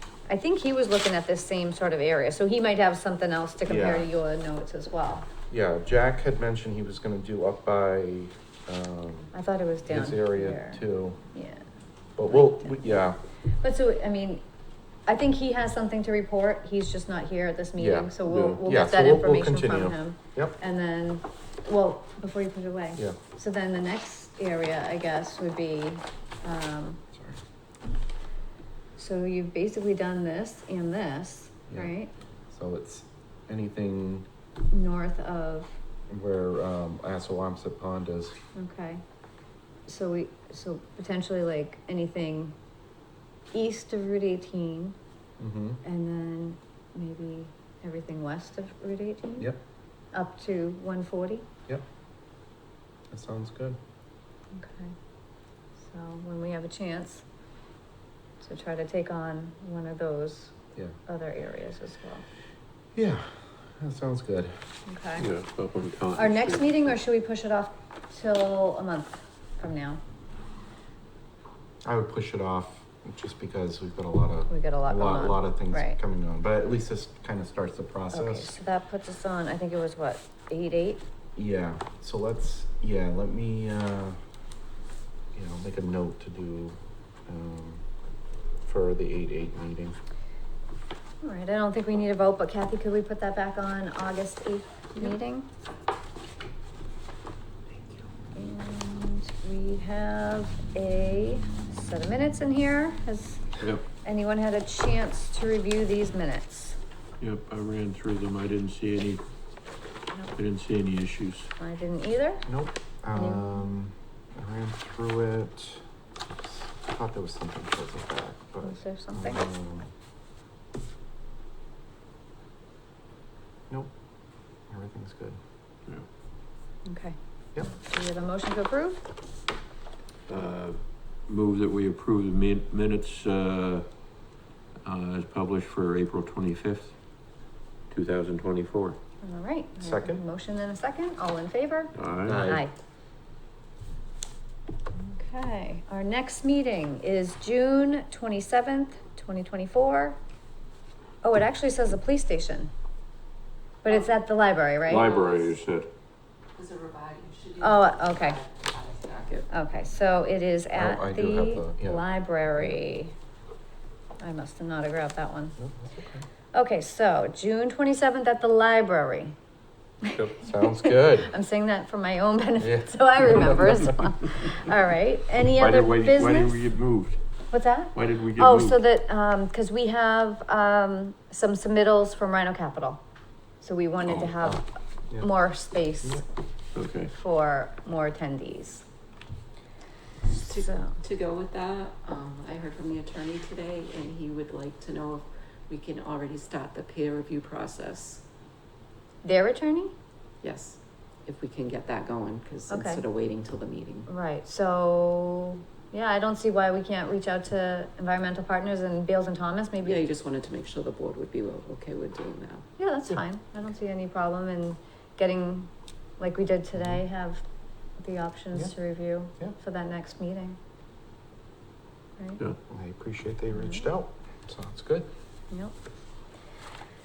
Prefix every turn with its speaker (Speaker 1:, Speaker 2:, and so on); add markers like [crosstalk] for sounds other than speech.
Speaker 1: I think he was looking at this same sort of area, so he might have something else to compare
Speaker 2: Yeah.
Speaker 1: to your notes as well.
Speaker 2: Yeah, Jack had mentioned he was gonna do up by, um,
Speaker 1: I thought it was down
Speaker 2: his area
Speaker 1: here.
Speaker 2: too,
Speaker 1: Yeah,
Speaker 2: but we'll, we- yeah,
Speaker 1: but so, I mean, I think he has something to report, he's just not here at this
Speaker 2: Yeah,
Speaker 1: meeting, so we'll,
Speaker 2: yeah.
Speaker 1: we'll
Speaker 2: Yeah,
Speaker 1: get
Speaker 2: so
Speaker 1: that
Speaker 2: we'll- we'll
Speaker 1: information
Speaker 2: continue.
Speaker 1: from him.
Speaker 2: Yep.
Speaker 1: And then, well, before you put it away.
Speaker 2: yeah,
Speaker 1: So then the next area, I guess, would be, um,
Speaker 2: sorry.
Speaker 1: so you've basically done this and this,
Speaker 2: Yeah.
Speaker 1: right?
Speaker 2: So it's anything
Speaker 1: North of,
Speaker 2: where, um, Assawamsett Pond is,
Speaker 1: okay. So we, so potentially like anything east of Route eighteen
Speaker 2: mm-hmm,
Speaker 1: and then maybe everything west of Route eighteen?
Speaker 2: Yep.
Speaker 1: Up to one forty?
Speaker 2: that sounds good.
Speaker 1: Okay. So when we have a chance to try to take on one of those
Speaker 2: Yeah.
Speaker 1: other areas as well,
Speaker 2: Yeah, that sounds good.
Speaker 1: okay?
Speaker 3: Yeah, up on Cotton
Speaker 1: Our next
Speaker 3: Street.
Speaker 1: meeting, or should we push it off till a month from now?
Speaker 2: I would push it off just because we've got a lot of,
Speaker 1: We got
Speaker 2: a
Speaker 1: a lot going
Speaker 2: lot,
Speaker 1: on.
Speaker 2: lot of things
Speaker 1: Right.
Speaker 2: coming on, but at least this kind of starts the
Speaker 1: Okay,
Speaker 2: process.
Speaker 1: so that puts us on, I think it was what, eight, eight?
Speaker 2: Yeah, so let's, yeah, let me, uh, you know, make a note to do, um, for the eight eight meeting.
Speaker 1: All right, I don't think we need a vote, but Kathy, could we put that back on August eighth meeting? And we have a set of minutes in here. Has
Speaker 3: Yep,
Speaker 1: anyone had a chance to review these minutes?
Speaker 3: yep, I ran through them, I didn't see any, I
Speaker 1: Nope,
Speaker 3: didn't see any issues.
Speaker 1: I didn't either.
Speaker 2: Nope, um, I ran through it, I thought there was something towards the back, but.
Speaker 1: Was there something?
Speaker 2: um, Nope, everything's good.
Speaker 3: Yeah.
Speaker 1: Okay.
Speaker 2: Yep.
Speaker 1: Do we have a motion to approve?
Speaker 3: Uh, Move that we approve the min- minutes uh, uh, as published for April twenty-fifth, two thousand twenty-four.
Speaker 1: All right. I have a
Speaker 2: Second.
Speaker 1: Motion and a second, all in favor?
Speaker 3: Aye.
Speaker 2: Aye.
Speaker 1: Okay, our next meeting is June twenty-seventh, twenty twenty-four. Oh, it actually says the police station. But it's at the library, right?
Speaker 3: Library, you said.
Speaker 4: There's a revised, you should do.
Speaker 1: Oh, okay.
Speaker 4: revised docket.
Speaker 1: Okay, so it is at
Speaker 2: Oh, I do have
Speaker 1: the
Speaker 2: the- yeah.
Speaker 1: library. I must have not have grabbed that one.
Speaker 2: Nope, that's
Speaker 1: Okay, so June twenty-seventh at the library.
Speaker 2: okay. Sounds
Speaker 1: [laughs]
Speaker 2: good.
Speaker 1: I'm saying that for my own [laughs] benefit,
Speaker 2: Yeah.
Speaker 1: so I
Speaker 2: [laughs]
Speaker 1: remember as well. All right, any
Speaker 3: Why
Speaker 1: other
Speaker 3: did we- Why did we
Speaker 1: business?
Speaker 3: get moved?
Speaker 1: What's that?
Speaker 3: Why did we get
Speaker 1: Oh,
Speaker 3: moved?
Speaker 1: so that, um, cause we have, um, some submittals from Rhino Capital. So we wanted to
Speaker 3: Oh,
Speaker 1: have
Speaker 2: yeah.
Speaker 1: more space
Speaker 3: Okay,
Speaker 1: for more attendees. So,
Speaker 4: To go with that, um, I heard from the attorney today and he would like to know if we can already start the peer review process.
Speaker 1: their attorney?
Speaker 4: Yes, if we can get that going, because
Speaker 1: Okay.
Speaker 4: instead of waiting till the meeting.
Speaker 1: Right, so, yeah, I don't see why we can't reach out to environmental partners and Bales and Thomas,
Speaker 4: Yeah, you
Speaker 1: maybe.
Speaker 4: just wanted to make sure the board would be okay with doing that.
Speaker 1: Yeah, that's fine. I don't see any problem in getting, like we did today, have the options
Speaker 2: Yeah.
Speaker 1: to review
Speaker 2: Yeah.
Speaker 1: for that next meeting. Right?
Speaker 3: yeah.
Speaker 2: I appreciate they reached out, sounds good.
Speaker 1: Nope.